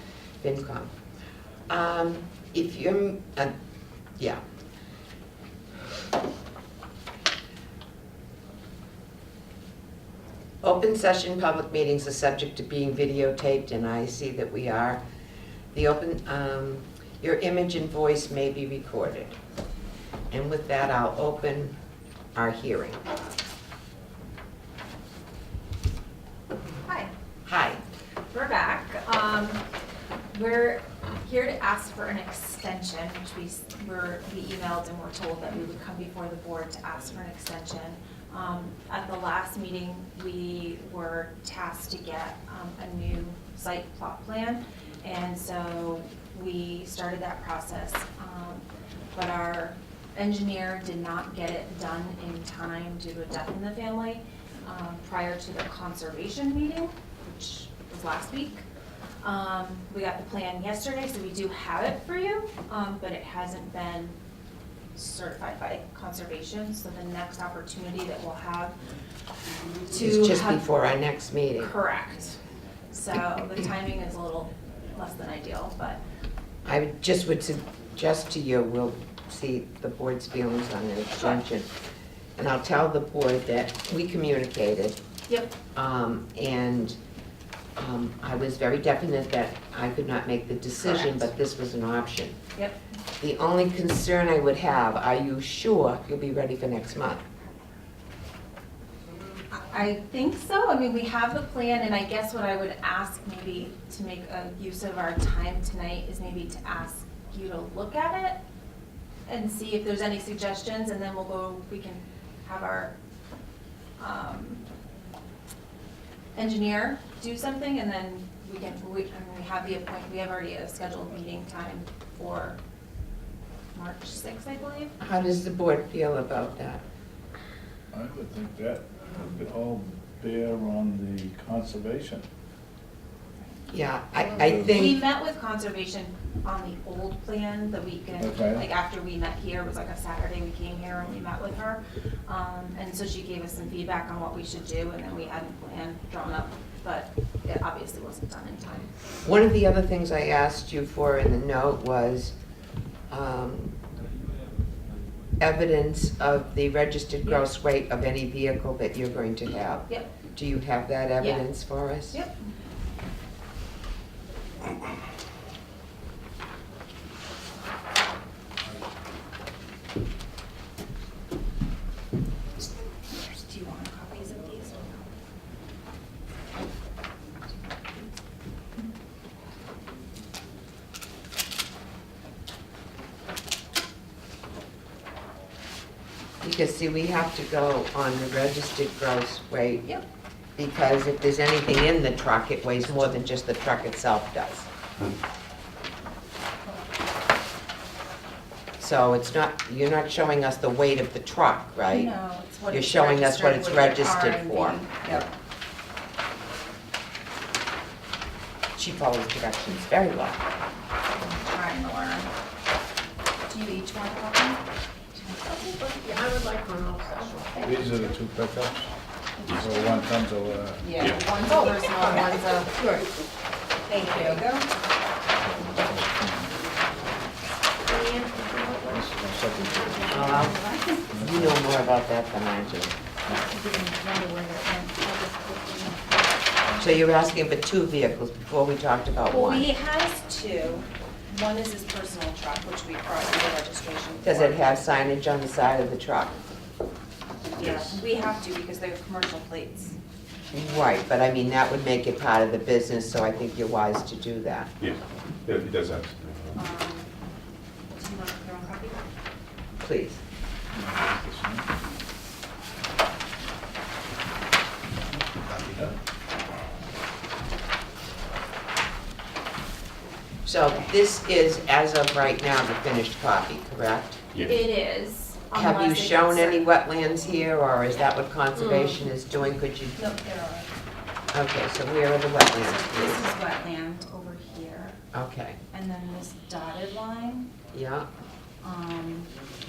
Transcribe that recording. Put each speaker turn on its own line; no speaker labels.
FinCom. Um, If you're, uh, yeah. Open session public meetings are subject to being videotaped, and I see that we are. The open, um, your image and voice may be recorded. And with that, I'll open our hearing.
Hi,
Hi.
we're back. Um, We're here to ask for an extension, which we, s- were, we emailed and were told that we would come before the board to ask for an extension. Um, At the last meeting, we were tasked to get um, a new site plot plan, and so we started that process. Um, But our engineer did not get it done in time due to a death in the family um, prior to the conservation meeting, which was last week. Um, We got the plan yesterday, so we do have it for you, um, but it hasn't been certified by conservation. So the next opportunity that we'll have to have.
It's just before our next meeting.
Correct. So the timing is a little less than ideal, but
I would- just would suggest to you, we'll see the board's feelings on an extension. And I'll tell the board that we communicated,
yep,
um, and um, I was very definite that I could not make the decision,
Correct.
but this was an option.
yep.
The only concern I would have, are you sure you'll be ready for next month?
I think so. I mean, we have the plan, and I guess what I would ask maybe to make a use of our time tonight is maybe to ask you to look at it and see if there's any suggestions, and then we'll go, we can have our um, engineer do something, and then we can, we, I mean, we have the appoint, we have already a scheduled meeting time for March sixth, I believe.
How does the board feel about that?
I would think that would all bear on the conservation.
Yeah, I, I think.
We met with conservation on the old plan the weekend,
Okay.
like after we met here, it was like a Saturday, we came here and we met with her. Um, and so she gave us some feedback on what we should do, and then we had a plan drawn up, but it obviously wasn't done in time.
One of the other things I asked you for in the note was um, evidence of the registered gross weight of any vehicle that you're going to have.
Yep,
Do you have that evidence for us?
yep. Do you want copies of these or no?
Because see, we have to go on the registered gross weight.
Yep.
Because if there's anything in the truck, it weighs more than just the truck itself does. So it's not, you're not showing us the weight of the truck, right?
No, it's what
You're
it's
showing us what
registered,
it's
what it
registered for.
are and being- Yep.
She follows directions very well.
Trying to learn. Do you each want a copy?
Yeah, I would like one also.
These are the two pickups, so one comes over.
Yeah, one's
Oh.
a personal, one's a. Thank you.
This is my second pickup.
Uh, You know more about that than I do. So you're asking for two vehicles before we talked about
Well, he
one?
has two. One is his personal truck, which we crossed the registration for.
Does it have signage on the side of the truck?
Yeah, we have to because they're commercial plates.
Right, but I mean, that would make it part of the business, so I think you're wise to do that.
Yeah, yeah, it does have.
Um, Do you want your own copy?
Please. So this is, as of right now, the finished copy, correct?
Yeah,
It is.
Have you
unless it
shown
gets-
any wetlands here, or is that what conservation
Mm.
is doing? Could you,
Nope, there are.
okay, so where are the
So This is
wetlands?
wetland over here,
Okay,
and then this dotted line
yeah.
um,